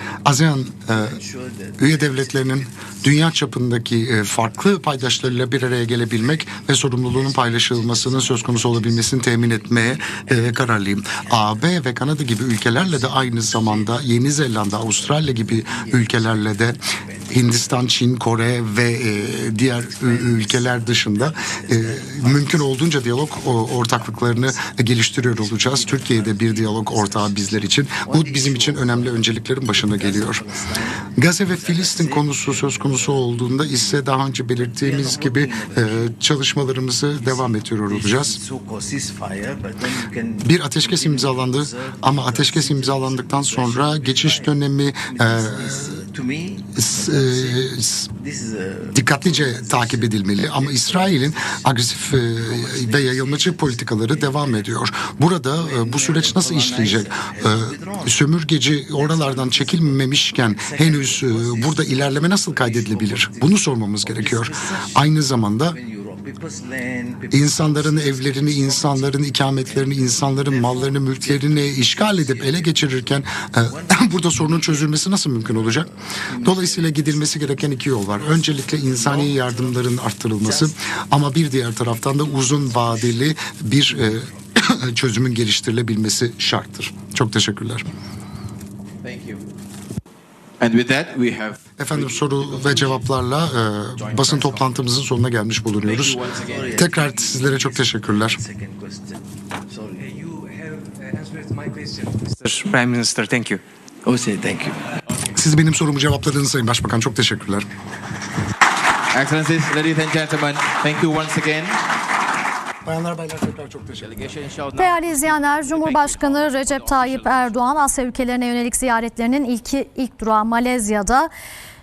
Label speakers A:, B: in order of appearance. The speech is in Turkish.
A: ASEAN e, üye devletlerinin dünya çapındaki e, farklı paydaşlarıyla bir araya gelebilmek ve sorumluluğunun paylaşılmasının söz konusu olabilmesini temin etmeye e, kararlıyım. AB ve Kanada gibi ülkelerle de aynı zamanda Yeni Zelanda, Avustralya gibi ülkelerle de Hindistan, Çin, Kore ve e, diğer ülkeler dışında e, mümkün olduğunca diyalog ortaklıklarını geliştiriyor olacağız. Türkiye'de bir diyalog ortağı bizler için. Bu bizim için önemli önceliklerin başına geliyor. Gazze ve Filistin konusu söz konusu olduğunda ise daha önce belirttiğimiz gibi e, çalışmalarımızı devam ediyor olacağız. Bir ateşkes imzalandı ama ateşkes imzalandıktan sonra geçiş dönemi e, e,
B: a
A: dikkatlice takip edilmeli ama İsrail'in agresif e, ve yayılmacı politikaları devam ediyor. Burada e, bu süreç nasıl işleyecek? E, Sömürgeci oralardan çekilmemişken henüz burada ilerleme nasıl kaydedilebilir? Bunu sormamız gerekiyor. Aynı zamanda insanların evlerini, insanların ikametlerini, insanların mallarını, mülklerini işgal edip ele geçirirken e, burada sorunun çözülmesi nasıl mümkün olacak? Dolayısıyla gidilmesi gereken iki yol var. Öncelikle insani yardımların arttırılması ama bir diğer taraftan da uzun vadeli bir e, çözümün geliştirilebilmesi şarttır. Çok teşekkürler.
C: Thank you. And with that, we have
A: Efendim soru ve cevaplarla e, basın toplantımızın sonuna gelmiş bulunuyoruz. Tekrar sizlere çok teşekkürler.
D: Mr. Prime Minister. Thank you.
B: Oh, say thank you.
A: Siz benim sorumu cevapladınız Sayın Başbakan. Çok teşekkürler.
C: Excellencies, ladies and gentlemen, thank you once again.
A: Bayanlar baylar tekrar çok teşekkür
C: now
E: Değerli izleyenler, Cumhurbaşkanı Recep Tayyip Erdoğan Asya ülkelerine yönelik ziyaretlerinin ilki ilk durağı Malezya'da.